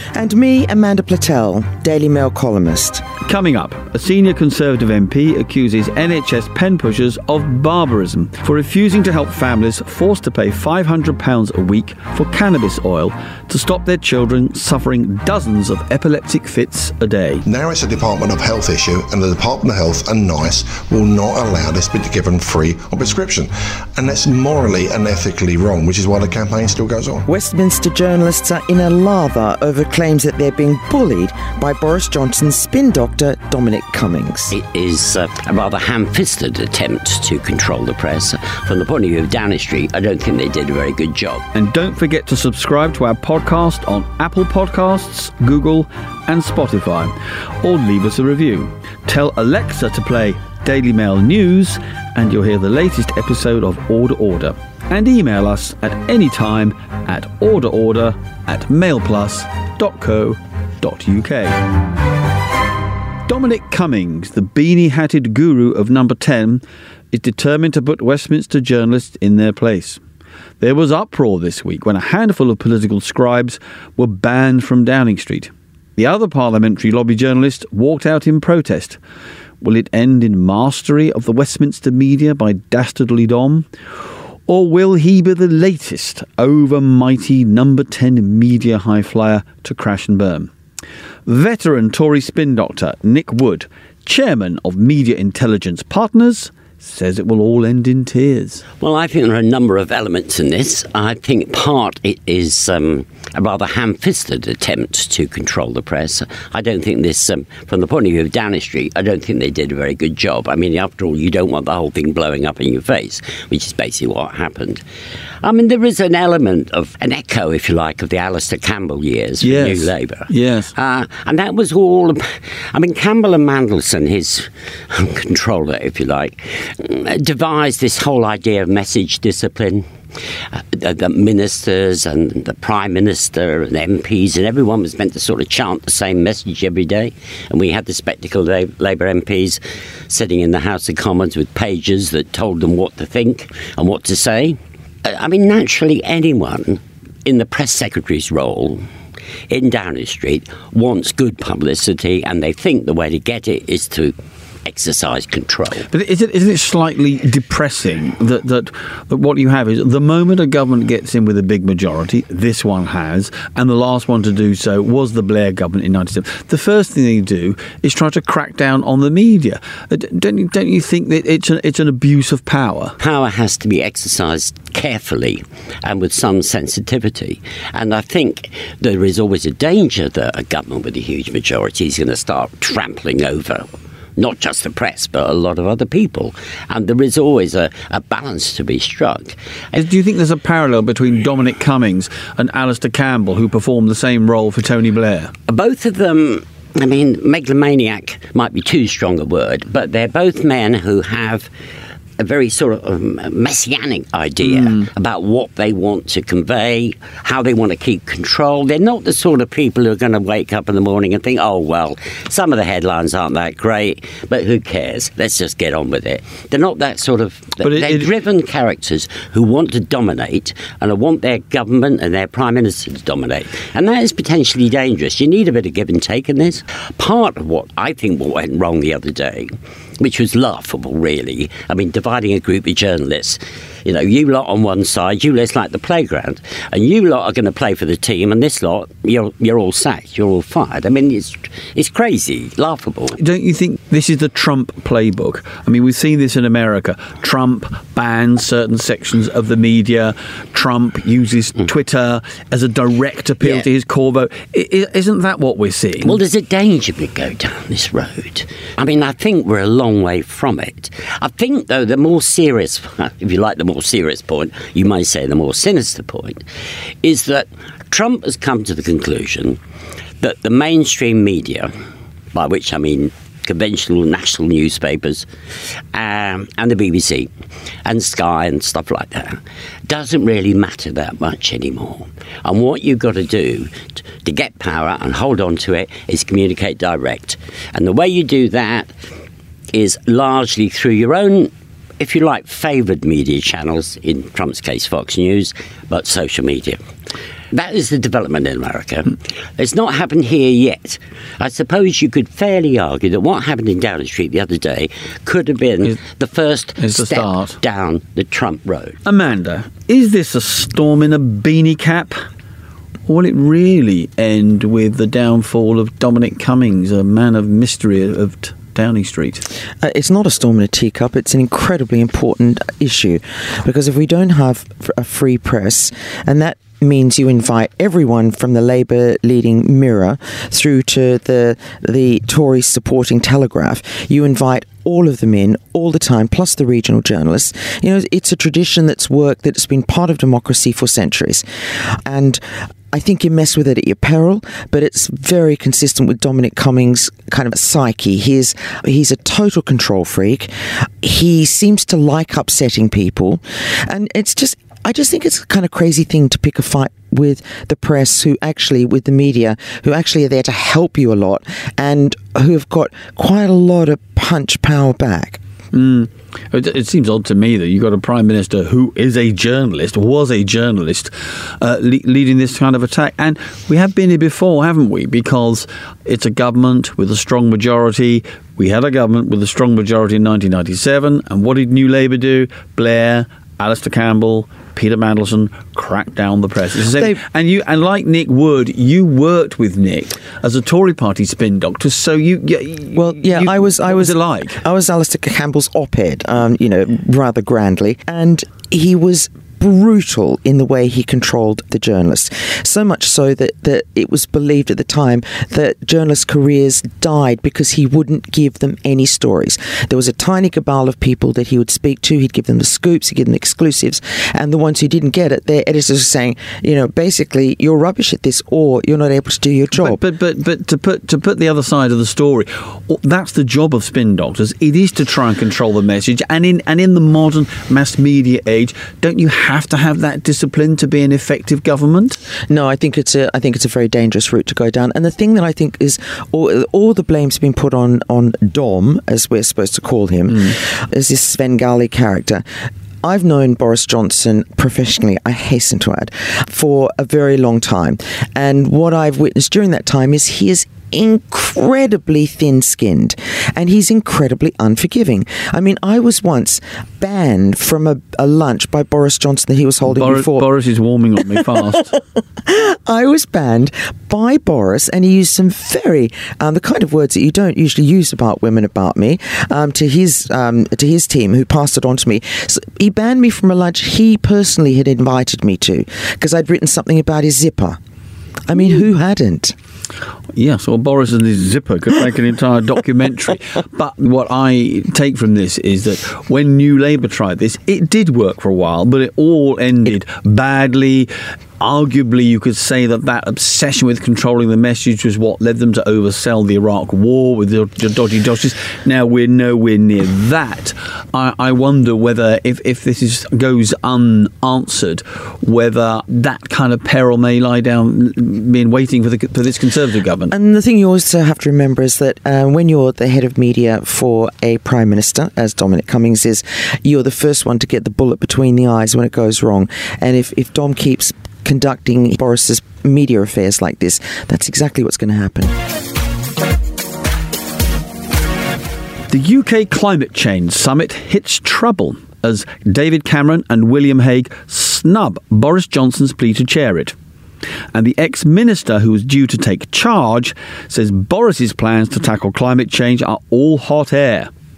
And me, Amanda Platell, Daily Mail columnist. Coming up, a senior Conservative MP accuses NHS pen pushers of barbarism for refusing to help families forced to pay £500 a week for cannabis oil to stop their children suffering dozens of epileptic fits a day. Now it's a Department of Health issue, and the Department of Health and NICE will not allow this to be given free on prescription. And that's morally and ethically wrong, which is why the campaign still goes on. Westminster journalists are in a lather over claims that they're being bullied by Boris Johnson's spin doctor, Dominic Cummings. It is uh, a rather ham fisted attempt to control the press. From the point of view of Downing Street, I don't think they did a very good job. And don't forget to subscribe to our podcast on Apple Podcasts, Google, and Spotify. Or leave us a review. Tell Alexa to play Daily Mail News, and you'll hear the latest episode of Order Order. And email us at any time at orderorder at mailplus.co.uk. Dominic Cummings, the beanie hatted guru of number 10, is determined to put Westminster journalists in their place. There was uproar this week when a handful of political scribes were banned from Downing Street. The other parliamentary lobby journalists walked out in protest. Will it end in mastery of the Westminster media by Dastardly Dom? Or will he be the latest over mighty number 10 media high flyer to crash and burn? Veteran Tory spin doctor Nick Wood, chairman of Media Intelligence Partners, says it will all end in tears. Well, I think there are a number of elements in this. I think part it is um, a rather ham-fisted attempt to control the press. I don't think this, um, from the point of view of Downing Street, I don't think they did a very good job. I mean, after all, you don't want the whole thing blowing up in your face, which is basically what happened. I mean, there is an element of an echo, if you like, of the Alastair Campbell years for Yes. New Labour. Yes. Uh, and that was all. I mean, Campbell and Mandelson, his controller, if you like, devised this whole idea of message discipline. Uh, the, the ministers and the prime minister and MPs and everyone was meant to sort of chant the same message every day. And we had the spectacle La- Labour MPs sitting in the House of Commons with pages that told them what to think and what to say. Uh, I mean, naturally, anyone in the press secretary's role in Downing Street wants good publicity, and they think the way to get it is to exercise control. But is it, isn't it slightly depressing that, that, that what you have is the moment a government gets in with a big majority, this one has, and the last one to do so was the Blair government in 97, the first thing they do is try to crack down on the media. Uh, Don't you, don't you think that it's an, it's an abuse of power? Power has to be exercised carefully and with some sensitivity. And I think there is always a danger that a government with a huge majority is going to start trampling over. Not just the press, but a lot of other people. And there is always a, a balance to be struck. Do you think there's a parallel between Dominic Cummings and Alastair Campbell, who performed the same role for Tony Blair? Both of them, I mean, megalomaniac might be too strong a word, but they're both men who have a very sort of um, messianic idea about what they want to convey, how they want to keep control. They're not the sort of people who are going to wake up in the morning and think, oh, well, some of the headlines aren't that great, but who cares? Let's just get on with it. They're not that sort of. But they're it- driven characters who want to dominate and who want their government and their prime minister to dominate. And that is potentially dangerous. You need a bit of give and take in this. Part of what I think what went wrong the other day, which was laughable, really, I mean, dividing a group of journalists. You know, you lot on one side, you lot's like the playground, and you lot are going to play for the team, and this lot, you're you're all sacked, you're all fired. I mean, it's it's crazy, laughable. Don't you think this is the Trump playbook? I mean, we've seen this in America. Trump bans certain sections of the media. Trump uses hmm. Twitter as a direct appeal Yeah. to his core vote. I- i- isn't that what we're seeing? Well, there's a danger we go down this road. I mean, I think we're a long way from it. I think, though, the more serious, if you like the more serious point, you may say the more sinister point, is that Trump has come to the conclusion that the mainstream media, by which I mean conventional national newspapers um, and the BBC and Sky and stuff like that, doesn't really matter that much anymore. And what you've got to do to get power and hold on to it is communicate direct. And the way you do that is largely through your own if you like, favoured media channels, in Trump's case, Fox News, but social media. That is the development in America. It's not happened here yet. I suppose you could fairly argue that what happened in Downing Street the other day could have been Is- the first the step start. down the Trump road. Amanda, is this a storm in a beanie cap? Or will it really end with the downfall of Dominic Cummings, a man of mystery of t- Downing Street? Uh, it's not a storm in a teacup. It's an incredibly important issue because if we don't have a free press, and that means you invite everyone from the Labour leading Mirror through to the the Tory supporting Telegraph, you invite all of them in all the time, plus the regional journalists. You know, it's a tradition that's worked, that's been part of democracy for centuries. And I think you mess with it at your peril, but it's very consistent with Dominic Cummings' kind of psyche. He's he's a total control freak. He seems to like upsetting people, and it's just. I just think it's a kind of crazy thing to pick a fight with the press, who actually, with the media, who actually are there to help you a lot, and who have got quite a lot of punch power back. It, it seems odd to me that you've got a prime minister who is a journalist, was a journalist, uh, le- leading this kind of attack. And we have been here before, haven't we? Because it's a government with a strong majority. We had a government with a strong majority in 1997. And what did New Labour do? Blair, Alastair Campbell, Peter Mandelson cracked down the press. It's same- They- and you, and like Nick Wood, you worked with Nick as a Tory Party spin doctor. So you, you Well, yeah, you- I was. I was it like. I was Alastair Campbell's op-ed, um, you know, rather grandly, and he was brutal in the way he controlled the journalists. So much so that, that it was believed at the time that journalists' careers died because he wouldn't give them any stories. There was a tiny cabal of people that he would speak to. He'd give them the scoops, he'd give them exclusives, and the ones who didn't get it, their editors were saying, you know, basically, you're rubbish at this, or you're not able to do your job. But, but but but to put to put the other side of the story, that's the job of spin doctors. It is to try and control the message. And in and in the modern mass media age, don't you have to have that discipline to be an effective government? No, I think it's a I think it's a very dangerous route to go down. And the thing that I think is all, all the blame's been put on on Dom, as we're supposed to call him, mm. is this Svengali character. I've known Boris Johnson professionally, I hasten to add, for a very long time. And what I've witnessed during that time is he is incredibly thin skinned and he's incredibly unforgiving. I mean, I was once banned from a, a lunch by Boris Johnson that he was holding Boris, before. Boris is warming on me fast. I was banned by Boris, and he used some very um, the kind of words that you don't usually use about women about me um, to his um, to his team, who passed it on to me. So he banned me from a lunch he personally had invited me to because I'd written something about his zipper. I mean, who hadn't? Yes, well, Boris and his zipper could make an entire documentary. But what I take from this is that when New Labour tried this, it did work for a while, but it all ended badly. Arguably, you could say that that obsession with controlling the message was what led them to oversell the Iraq War with the, the dodgy dossier. Now we're nowhere near that. I, I wonder whether, if, if this is goes unanswered, whether that kind of peril may lie down, being waiting for the for this Conservative government. And the thing you also have to remember is that uh, when you're the head of media for a prime minister, as Dominic Cummings is, you're the first one to get the bullet between the eyes when it goes wrong. And if, if Dom keeps conducting Boris's media affairs like this, that's exactly what's going to happen. The UK Climate Change Summit hits trouble as David Cameron and William Hague snub Boris Johnson's plea to chair it. And the ex minister who was due to take charge says Boris's plans to tackle climate change are all hot air.